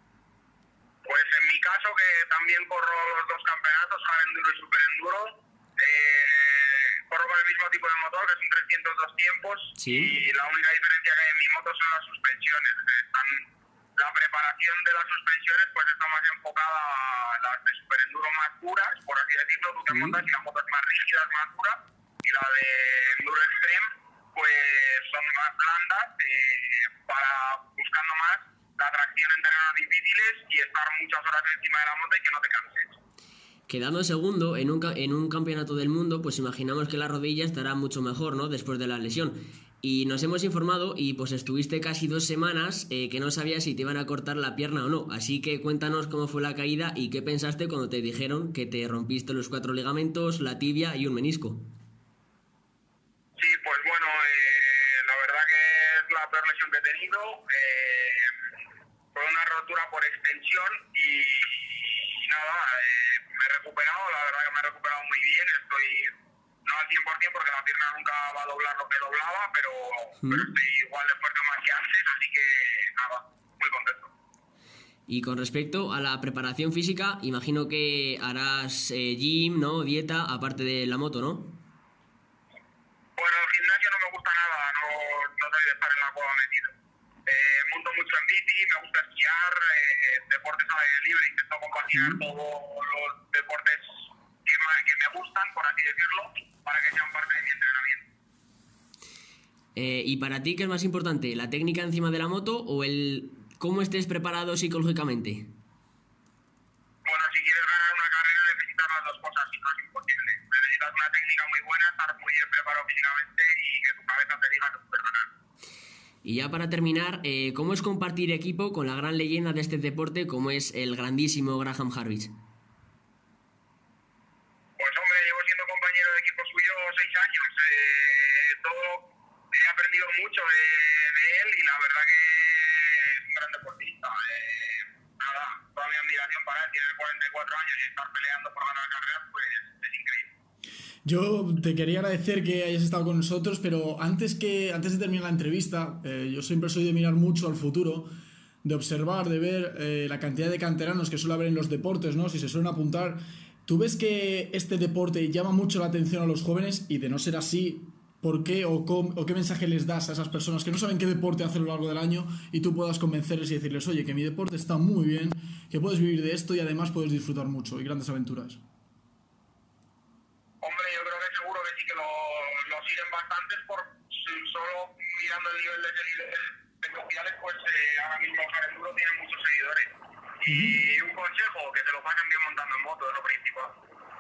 Pues en mi caso, que también corro los dos campeonatos, hard enduro y super enduro, eh, corro con el mismo tipo de motor, que es un 302 tiempos, Sí. y la única diferencia que hay en mi moto son las suspensiones. Están, la preparación de las suspensiones pues está más enfocada a las de super enduro más puras, por así decirlo, tú te montas y la moto es más rígida, es más dura, y la de enduro extreme pues son más blandas, eh, para buscando más la tracción en terrenos difíciles y estar muchas horas encima de la moto y que no te canses. Quedando segundo en un, en un campeonato del mundo, pues imaginamos que la rodilla estará mucho mejor, ¿no? Después de la lesión. Y nos hemos informado y pues estuviste casi dos semanas eh, que no sabías si te iban a cortar la pierna o no. Así que cuéntanos cómo fue la caída y qué pensaste cuando te dijeron que te rompiste los cuatro ligamentos, la tibia y un menisco. Sí, pues bueno, eh, la verdad que es la peor lesión que he tenido. eh, fue una rotura por extensión y, y nada, eh, me he recuperado, la verdad que me he recuperado muy bien. Estoy no al 100% porque la pierna nunca va a doblar lo que doblaba, pero, pero estoy igual de fuerte más que antes, así que nada, muy contento. Y con respecto a la preparación física, imagino que harás eh, gym, ¿no? Dieta, aparte de la moto, ¿no? Bueno, el gimnasio no me gusta nada, no, no soy de estar en la cueva metido. Eh, monto mucho en bici, me gusta esquiar, eh, deportes al aire libre, intento compaginar todos los deportes que, que me gustan, por así decirlo, para que sean parte de mi entrenamiento. Eh, y para ti, ¿qué es más importante? ¿La técnica encima de la moto o el cómo estés preparado psicológicamente? Bueno, si quieres ganar una carrera necesitas las dos cosas y no es imposible. Necesitas una técnica muy buena, estar muy bien preparado físicamente y que tu cabeza te diga que puedes ganar. Y ya para terminar, eh, ¿cómo es compartir equipo con la gran leyenda de este deporte como es el grandísimo Graham Harris? Pues hombre, llevo siendo compañero de equipo suyo seis años. Eh, todo, he aprendido mucho de, de él y la verdad que es un gran deportista. Eh, nada, toda mi admiración para él. Tiene 44 años y estar peleando por ganar carreras, pues es increíble. Yo te quería agradecer que hayas estado con nosotros, pero antes, que, antes de terminar la entrevista, eh, yo siempre soy de mirar mucho al futuro, de observar, de ver eh, la cantidad de canteranos que suele haber en los deportes, ¿no? Si se suelen apuntar. ¿Tú ves que este deporte llama mucho la atención a los jóvenes y de no ser así, ¿por qué o, o qué mensaje les das a esas personas que no saben qué deporte hacer a lo largo del año y tú puedas convencerles y decirles, oye, que mi deporte está muy bien, que puedes vivir de esto y además puedes disfrutar mucho y grandes aventuras? Hombre, yo creo que seguro que sí que lo, lo siguen bastantes por si- solo mirando el nivel de seguidores sociales, pues eh, ahora mismo Hard Enduro tiene muchos seguidores. Y un consejo, que te lo pasen bien montando en moto, es lo principal.